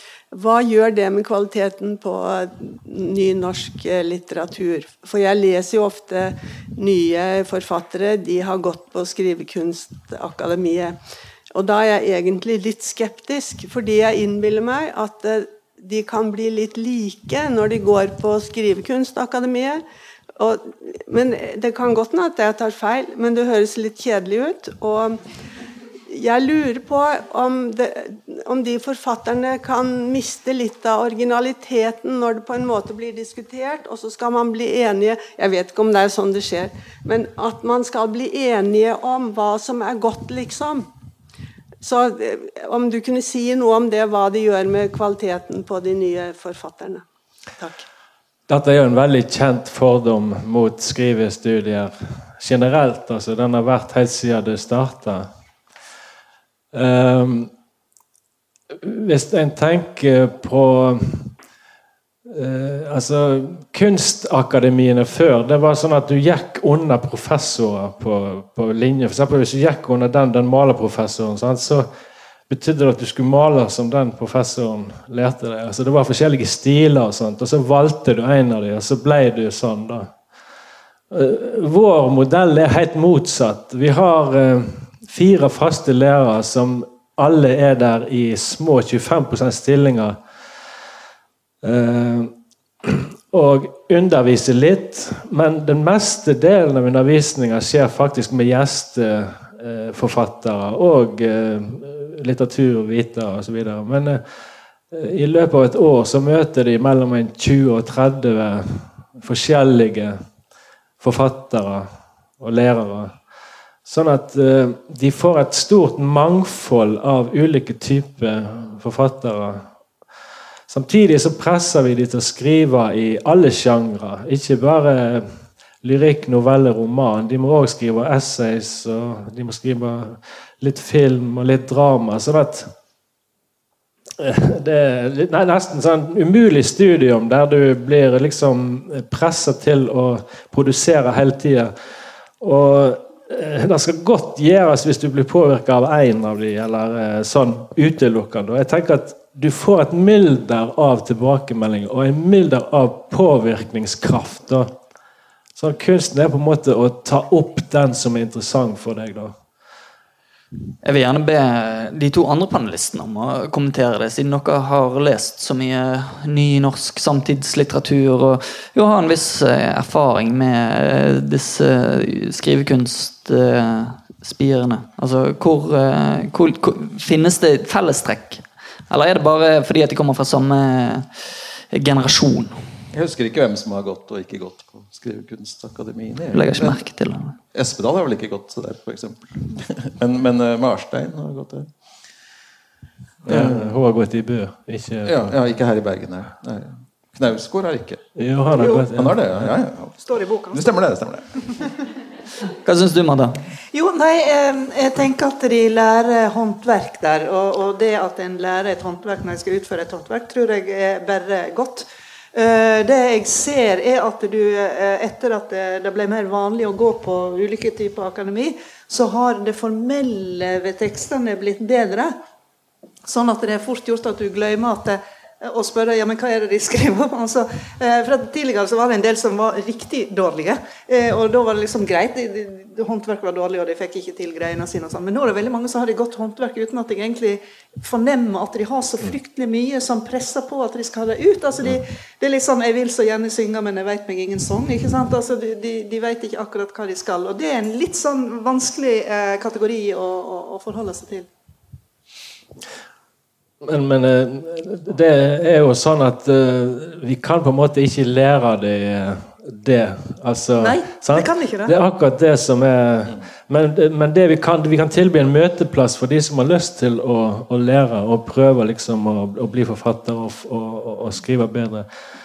Hva gjør det med kvaliteten på ny norsk eh, litteratur? For jeg leser jo ofte nye forfattere, de har gått på Skrivekunstakademiet. Og da er jeg egentlig litt skeptisk, fordi jeg innbiller meg at eh, de kan bli litt like når de går på Skrivekunstakademiet. Og, men Det kan godt hende at jeg tar feil, men det høres litt kjedelig ut. og jeg lurer på om, det, om, de forfatterne kan miste litt av originaliteten når det på en måte blir diskutert, og så skal man bli enige Jeg vet ikke om det er sånn det skjer, men at man skal bli enige om hva som er godt, liksom. Så eh, om du kunne si noe om det, hva det gjør med kvaliteten på de nye forfatterne. Takk. Dette er jo en veldig kjent fordom mot skrivestudier generelt. altså Den har vært helt siden det starta. Um, hvis en tenker på uh, altså Kunstakademiene før det var sånn at du gikk under professorer på, på linje. For eksempel, hvis du gikk under den, den malerprofessoren, så betydde det at du skulle male som den professoren lærte deg. Altså, det var forskjellige stiler, og sånt, og så valgte du en av dem, og så ble du sånn. da. Uh, vår modell er helt motsatt. Vi har uh, fire faste lærere som alle er der i små 25 stillinger. Eh, og underviser litt, men den meste delen av undervisninga skjer faktisk med gjesteforfattere og eh, litteraturvitere osv. Men eh, i løpet av et år så møter de mellom 20 og 30 forskjellige forfattere og lærere. Sånn at uh, de får et stort mangfold av ulike typer forfattere. Samtidig så presser vi de til å skrive i alle sjangre. Ikke bare lyrikk, novelle, roman. De må òg skrive essays, og de må skrive litt film og litt drama. sånn at uh, det er nesten sånn umulig studium der du blir liksom pressa til å produsere hele tida. Og Eh, det skal godt gjøres hvis du blir påvirka av én av de, eller eh, sånn utelukkende. Jeg tenker at du får et mylder av tilbakemeldinger og en mylder av påvirkningskraft. Da. Så kunsten er på en måte å ta opp den som er interessant for deg. da. Jeg vil gjerne be de to andre panelistene om å kommentere det, siden dere har lest så mye ny norsk samtidslitteratur og jo har en viss eh, erfaring med eh, disse skrivekunstspirene. Altså, hvor, eh, hvor, hvor, Finnes det fellestrekk? Eller er det bare fordi at de kommer fra samme generasjon? Jeg husker ikke hvem som har gått og ikke gått på Skrivekunstakademiet. Legger ikke merke til det. Espedal har vel ikke gått der, f.eks. men, men uh, Marstein har gått der. Ja, hun har gått i Bø, ikke ja, ja, ikke her i Bergen. Nei. Knausgård har ikke. Jo, han har, gått, ja. han har det, ja, ja. Står i boka. Det stemmer det. det stemmer det. Hva syns du, Madda? Jo, nei, jeg tenker at de lærer håndverk der. Og, og det at en lærer et håndverk når en skal utføre et håndverk, tror jeg er bare godt. Eh, det jeg ser, er at du, eh, etter at det ble mer vanlig å gå på ulike typer akademi, så har det formelle ved tekstene blitt bedre. Sånn at det er fort gjort at du glemmer at og spørre ja, men hva er det de skriver om. Altså, eh, for Tidligere så var det en del som var riktig dårlige, eh, og da var det liksom greit. Håndverket var dårlig, og de fikk ikke til greiene sine. og sånn. Men nå er det veldig mange som har et godt håndverk uten at de egentlig fornemmer at de har så fryktelig mye som presser på at de skal ha det ut. Altså, de, det er litt sånn 'Jeg vil så gjerne synge, men jeg vet meg ingen sang'. ikke sant? Altså, de, de, de vet ikke akkurat hva de skal. Og det er en litt sånn vanskelig eh, kategori å, å, å forholde seg til. Men, men, eh, det er jo sånn at uh, vi kan på en måte ikke lære det, det. Altså, Nei, sant? det kan vi ikke det. Det er akkurat det som er Men, men det vi, kan, vi kan tilby en møteplass for de som har lyst til å, å lære og prøve liksom å, å bli forfatter og, og, og skrive bedre.